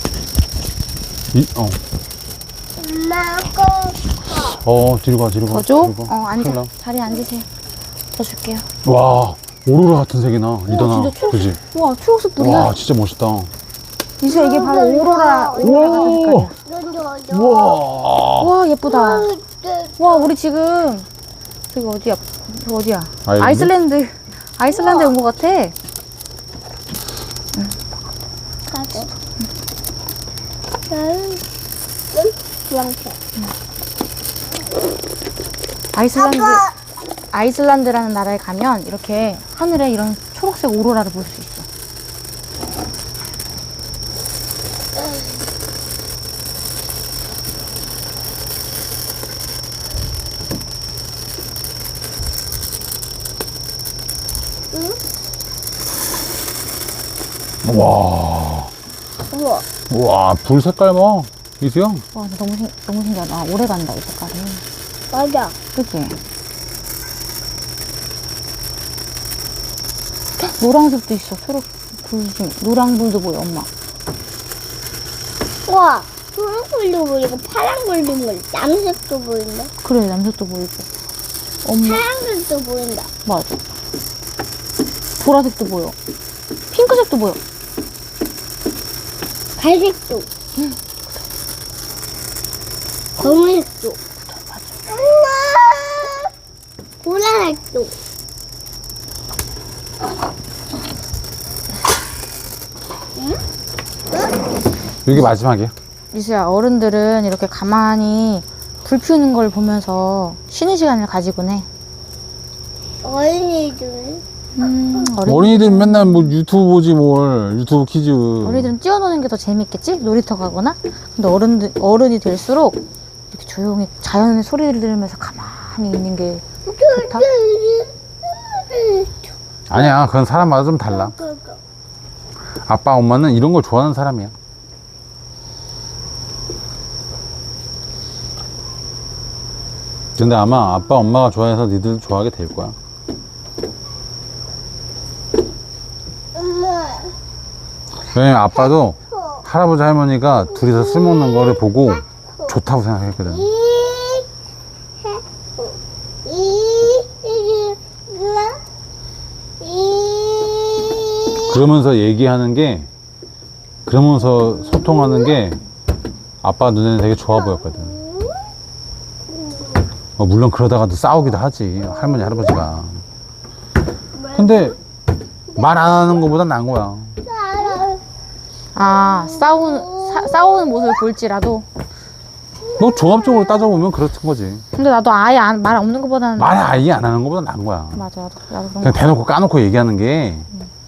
이, 어. 엄마 거. 어, 뒤로 가, 뒤로 가. 더 줘? 뒤로 가. 어 앉아. 나. 자리에 앉으세요. 더 줄게요. 와, 오로라 같은 색이나. 진짜 초록- 그지? 우와 초록색 불이야. 와, 진짜 멋있다. 이수야 이게 바로 오로라 오로라 색깔이야. 눈도 우와. 와 예쁘다. 와 우리 지금 저기 어디야? 저 어디야? 아이슬란드 아이슬란드 온것 같아. 가자. 주황색. 아이슬란드 아빠. 아이슬란드라는 나라에 가면 이렇게 하늘에 이런 초록색 오로라를 볼 수 있어. 와. 우와. 와, 불 색깔 봐. 이수야? 와 근데 너무 신, 너무 신기하다. 아, 오래 간다 이 색깔이. 맞아. 그치? 노란색도 있어. 초록 불 중. 노랑 불도 보여 엄마. 우와. 초록불도 보이고 파란 불도 보인다. 남색도 보인다. 그래 남색도 보이고. 엄마 파란색도 보인다. 맞아. 보라색도 보여. 핑크색도 보여. 갈색도. 검은색도. 엄마. 보라색도. 여기 마지막이야. 이수야 어른들은 이렇게 가만히 불 피우는 걸 보면서 쉬는 시간을 가지곤 해. 어린이들. 음, 어린, 어린이들은 맨날 뭐 유튜브 보지 뭘. 유튜브 키즈. 어린이들은 뛰어노는 게 더 재밌겠지? 놀이터 가거나. 근데 어른들, 어른이 될수록 이렇게 조용히 자연의 소리를 들으면서 가만히 있는 게 좋다? 아니야, 그건 사람마다 좀 달라. 아빠, 엄마는 이런 걸 좋아하는 사람이야. 근데 아마 아빠, 엄마가 좋아해서 니들 좋아하게 될 거야. 엄마. 왜냐면 아빠도 할아버지, 할머니가 둘이서 술 먹는 거를 보고 좋다고 생각했거든. 그러면서 얘기하는 게, 그러면서 소통하는 게 아빠 눈에는 되게 좋아 보였거든. 어, 물론 그러다가도 싸우기도 하지. 할머니, 할아버지가. 근데 말 안 하는 것보단 나은 거야. 아 싸우는 사- 싸우는 모습을 볼지라도 너 종합적으로 따져보면 그렇던 거지. 근데 나도 아예 안, 말 없는 것보다는 말 아예 안 하는 것보다 나은 거야. 맞아 나도 나도 그런 그냥 거 대놓고 까놓고 얘기하는 게